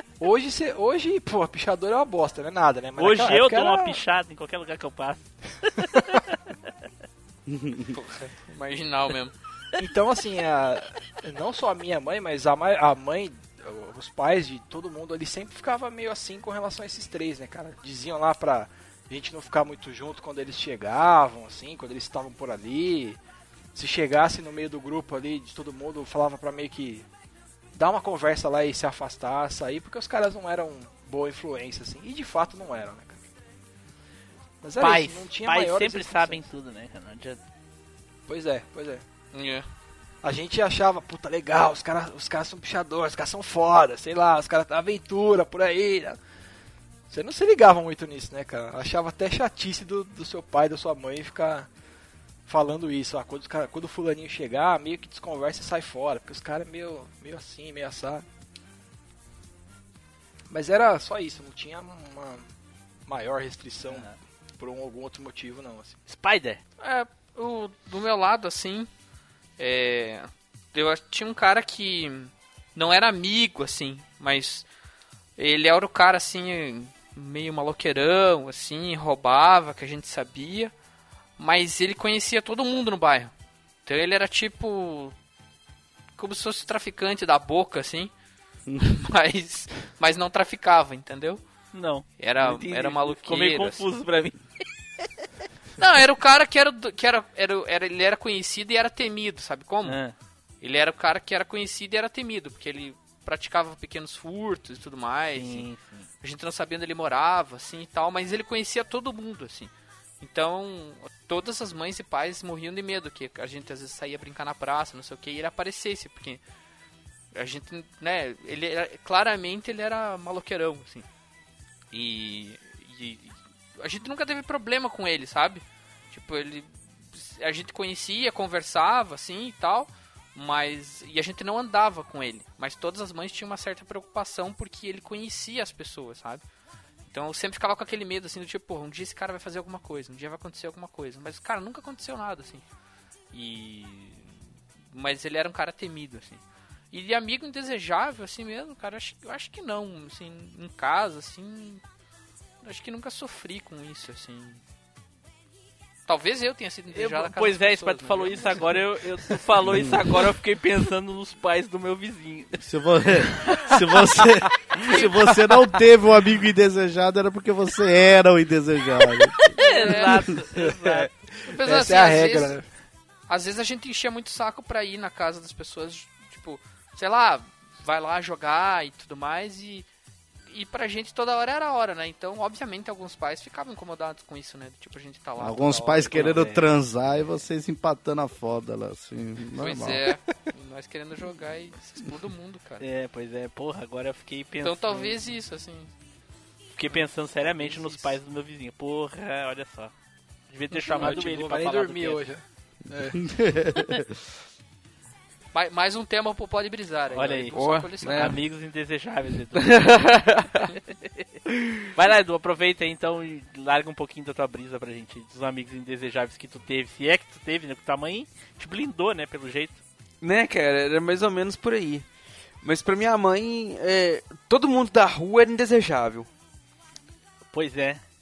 Hoje, cê, hoje, pô, pichador é uma bosta, não é nada, né? Mas Hoje eu dou uma era- pichada em qualquer lugar que eu passo. Marginal mesmo. Então, assim, a- não só a minha mãe, mas a, ma- a mãe, os pais de todo mundo, eles sempre ficavam meio assim com relação a esses três, né, cara? Diziam lá pra gente não ficar muito junto quando eles chegavam, assim, quando eles estavam por ali. Se chegasse no meio do grupo ali, de todo mundo, falava pra meio que dar uma conversa lá e se afastar, sair, porque os caras não eram boa influência, assim. E de fato não eram, né, cara? Mas era Pais, isso, não tinha pais sempre sabem tudo, né, cara? Não adianta. Pois é, pois é. É. A gente achava, puta, legal, os caras os caras são pichadores, os caras são foda, sei lá, os caras aventura por aí. né? Você não se ligava muito nisso, né, cara? Achava até chatice do, do seu pai, da sua mãe ficar falando isso. Ah, quando, os cara, quando o fulaninho chegar, meio que desconversa e sai fora, porque os caras é meio, meio assim, meio assado. Mas era só isso, não tinha uma maior restrição por um, algum outro motivo, não. Assim. Spider. É, o, do meu lado, assim, é, eu tinha um cara que não era amigo, assim, mas ele era o cara, assim, meio maloqueirão, assim, roubava, que a gente sabia, mas ele conhecia todo mundo no bairro. Então ele era tipo, como se fosse traficante da boca, assim, mas, mas não traficava, entendeu? Não. Era, Não entendi. era Ficou meio maluqueiro, assim. confuso pra mim. Não, era o cara que era, que era, era, era ele era conhecido e era temido, sabe como? Ah, Ele era o cara que era conhecido e era temido, porque ele praticava pequenos furtos e tudo mais. sim, sim. A gente não sabia onde ele morava, assim e tal, mas ele conhecia todo mundo, assim. Então, todas as mães e pais morriam de medo que a gente às vezes saía brincar na praça, não sei o que, e ele aparecesse, porque a gente, né, ele era, claramente ele era maloqueirão, assim. E, e a gente nunca teve problema com ele, sabe? Tipo, ele a gente conhecia, conversava assim e tal, mas e a gente não andava com ele, mas todas as mães tinham uma certa preocupação porque ele conhecia as pessoas, sabe? Então eu sempre ficava com aquele medo assim do tipo, pô, um dia esse cara vai fazer alguma coisa, um dia vai acontecer alguma coisa, mas cara, nunca aconteceu nada assim. E mas ele era um cara temido assim. E amigo indesejável assim mesmo, cara, acho, eu acho que não, assim, em casa assim, acho que nunca sofri com isso assim. Talvez eu tenha sido Eu- indesejado na casa pois é, pessoas, tu falou eu- isso agora, eu, eu- tu falou isso agora, eu fiquei pensando nos pais do meu vizinho. Se você, se você, se você não teve um amigo indesejado, era porque você era o indesejado. exato, exato. Apesar, Essa assim, é a às regra, vezes- né? Às vezes a gente enchia muito saco pra ir na casa das pessoas, tipo, sei lá, vai lá jogar e tudo mais e e pra gente toda hora era a hora, né? Então, obviamente, alguns pais ficavam incomodados com isso, né? Tipo, a gente tá lá. Alguns pais hora, querendo toda hora. transar e vocês empatando a foda lá, assim. Pois normal. é, nós querendo jogar e todo mundo, cara. É, pois é, porra, agora eu fiquei pensando. Então, talvez isso, assim. Fiquei pensando seriamente nos pais do meu vizinho. Porra, olha só. Devia ter chamado Tipo, ele não pra falar do dormir hoje. Mais, mais um tema pro Pode Brisar. Olha aí. Boa, né? Amigos indesejáveis, Edu. Vai lá, Edu, aproveita aí, então e larga um pouquinho da tua brisa pra gente, dos amigos indesejáveis que tu teve. Se é que tu teve, né? Porque tua mãe te blindou, né, pelo jeito. Né, cara, era mais ou menos por aí. Mas pra minha mãe, é, todo mundo da rua era indesejável, Pois é.